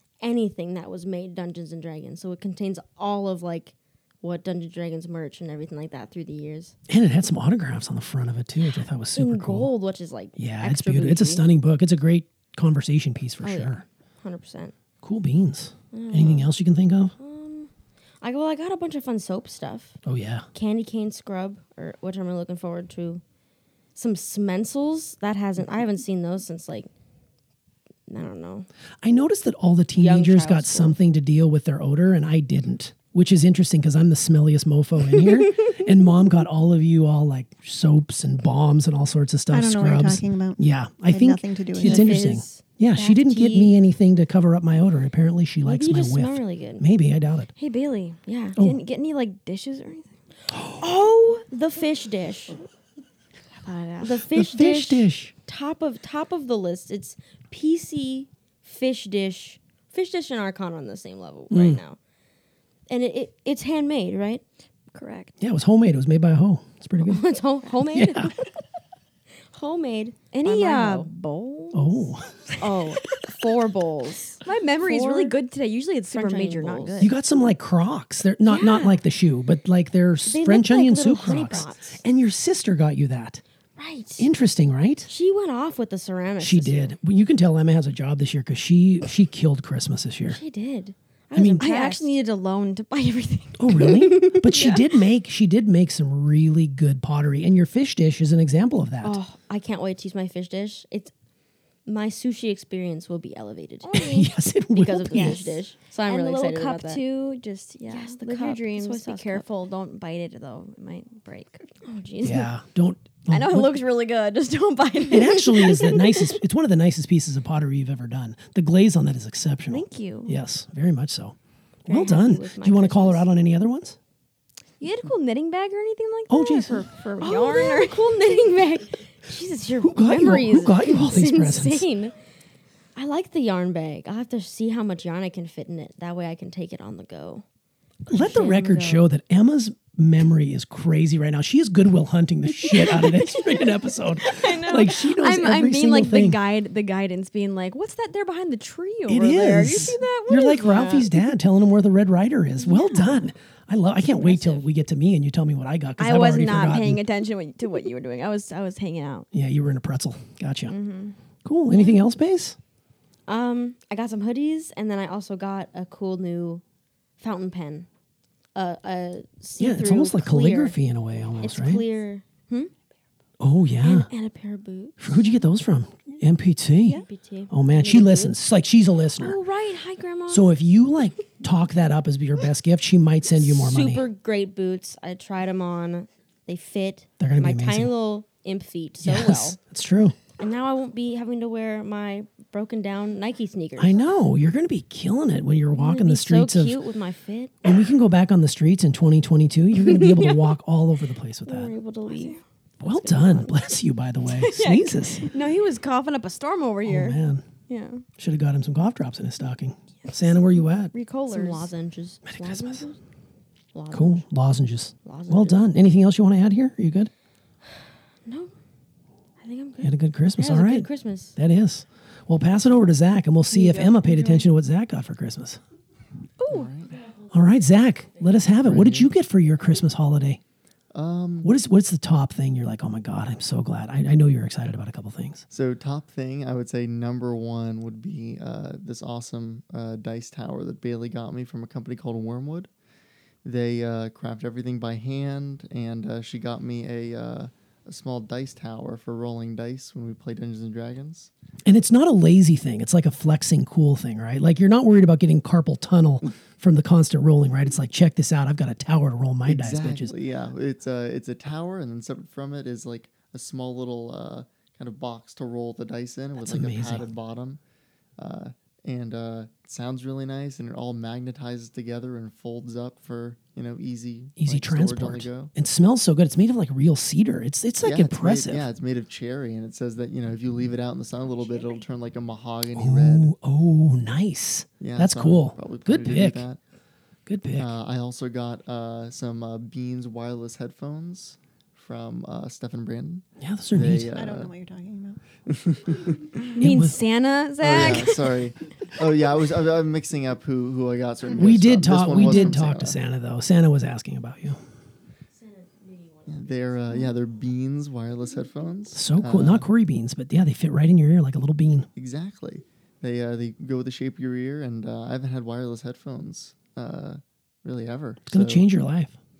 anything that was made Dungeons and Dragons. So it contains all of like what Dungeons and Dragons merch and everything like that through the years. And it had some autographs on the front of it too, which I thought was super in cool. gold, which is like Yeah, it's extra beautiful. It's a bougie. stunning book. It's a great conversation piece for Oh, yeah. sure. Hundred percent. Cool beans. Mm. Anything else you can think of? I well, I got a bunch of fun soap stuff. Oh yeah. Candy cane scrub, or which I'm really looking forward to. Some Smensels that hasn't I haven't seen those since like I don't know. I noticed that all the teenagers child got school. something to deal with their odor, and I didn't, which is interesting because I'm the smelliest mofo in here. and mom got all of you all like soaps and bombs and all sorts of stuff. I don't know scrubs. what you're talking about. Yeah, I, I had think nothing to do with it's it. interesting. Fizz, yeah, she bath didn't get tea. me anything to cover up my odor. Apparently, she likes you my just whiff. smell really good. Maybe I doubt it. Hey Bailey, yeah, Oh. didn't get any like dishes or anything. oh, the fish dish. The fish, the fish dish. dish. Top of top of the list. It's PC fish dish. Fish dish and Archon on the same level Mm. right now. And it, it it's handmade, right? Correct. Yeah, it was homemade. It was made by a hoe. It's pretty good. it's ho- homemade. homemade. Any uh, bowl? Oh, oh, four bowls. My memory is really Four good today. Usually it's super French onion major, not bowls. good. you got some like Crocs. They're not not like the shoe, but like they're They French look like onion little soup honey Crocs. pots. And your sister got you that. Right. Interesting, right? She went off with the ceramics. She this year. did. Well, you can tell Emma has a job this year because she she killed Christmas this year. She did. I, mean- mean, I actually needed a loan to buy everything. Oh, really? but she did make she did make some really good pottery, and your fish dish is an example of that. Oh, I can't wait to use my fish dish. It's my sushi experience will be elevated Oh, yes, it will because of the be. fish dish. So I'm and really the little excited cup about that. too. Just yeah, Yes, the live cup, your the soy dreams. Be sauce cup. careful. Don't bite it though; it might break. Oh jeez. Yeah, don't. I know it what- looks really good. Just don't bite It it. actually is the nicest. It's one of the nicest pieces of pottery you've ever done. The glaze on that is exceptional. Thank you. Yes, very much so. well happy done. Do with my you want to call her Christmas. out on any other ones? You had a cool knitting bag or anything like that? Oh, or jeez. For, for Oh, yarn yeah, or the cool knitting bag. Jesus, your got you- memory who is got you all these presents? insane. I like the yarn bag. I'll have to see how much yarn I can fit in it. That way I can take it on the go. Let the Shit, record go. show that Emma's memory is crazy right now. She is Goodwill hunting the shit out of this freaking episode. I know. Like she knows I'm, every I'm being single like thing. the guide, the guidance, being like, "What's that there behind the tree over It there? is. You see that? You're What like is Ralphie's dad telling him where the Red Rider is. Well done. I love. I can't wait till we get to me and you tell me what I got. 'cause I I've was already not forgotten. paying attention what- to what you were doing. I was I was hanging out. Yeah, you were in a pretzel. Gotcha. Mm-hmm. Cool. Anything else, Base? Um, I got some hoodies, and then I also got a cool new fountain pen. Uh, a Yeah, see-through it's almost like clear. calligraphy in a way, almost It's right. clear, Oh yeah. and a pair of boots. Who'd you get those from? MPT. BT. Oh man, she listens. Like she's a listener. Oh right, hi grandma. So if you like talk that up as your best gift, she might send you more money. Super great boots. I tried them on. They fit. They're gonna be my tiny amazing. little imp feet so well. Yes, it's true. And now I won't be having to wear my broken down Nike sneakers. I know you're going to be killing it when you're It'd walking be the streets so of cute with my fit. when we can go back on the streets in 2022, you're going to be able to walk all over the place with We're that. able to leave. Well done. Bless you, by the way. Sneezes. No, he was coughing up a storm over Oh, here. man. Yeah, Should have got him some cough drops in his stocking. Santa, where you at? Some recolors. lozenges. Lozenges. Lozenges. Cool. Lozenges. Well Lozenges. done. Anything else you want to add here? Are you good? No, I think I'm good. You had a good Christmas. Yeah, it all was a right. good Christmas. That is. Well, pass it over to Zach and we'll see if Emma paid attention to what Zach got for Christmas. All right, Zach, let us have it. What did you get for your Christmas holiday? Um, what is what's the top thing you're like? Oh my god, I'm so glad. I, I know you're excited about a couple things. So top thing I would say number one would be uh, this awesome uh, dice tower that Bailey got me from a company called Wormwood. They uh, craft everything by hand, and uh, she got me a, uh, a small dice tower for rolling dice when we play Dungeons and Dragons. And it's not a lazy thing. It's like a flexing cool thing, right? Like you're not worried about getting carpal tunnel from the constant rolling, right? It's like check this out. I've got a tower to roll my dice, bitches. Exactly, Yeah, it's a it's a tower, and then separate from it is like a small little uh, kind of box to roll the dice in with like amazing. a padded bottom. Uh, and uh, it sounds really nice, and it all magnetizes together and folds up for you know easy Easy like, storage transport. On the go. It smells so good. It's made of like real cedar. It's it's like yeah, impressive. It's made, yeah, it's made of cherry, and it says that you know if you leave it out in the sun a little bit, it'll turn like a mahogany red. Ooh, oh, nice. Yeah, that's so I'm cool. probably Good planning to do pick. that. Good pick. Uh, I also got uh, some uh, Beans wireless headphones from uh, Stefan Brandon. yeah, those are neat. They, uh, I don't know what you're talking about. You mean Santa, Zach? Oh, yeah, sorry. Oh yeah, I was I, I'm mixing up who who I got certain. we gifts did from. This talk. one We was did from talk to Santa though. Santa was asking about you. They're uh, yeah, they're Beans wireless headphones. So cool. Not Corey beans, but yeah, they fit right in your ear like a little bean. Exactly. They uh, they go with the shape of your ear, and uh, I haven't had wireless headphones uh, really ever. It's gonna So, change your life.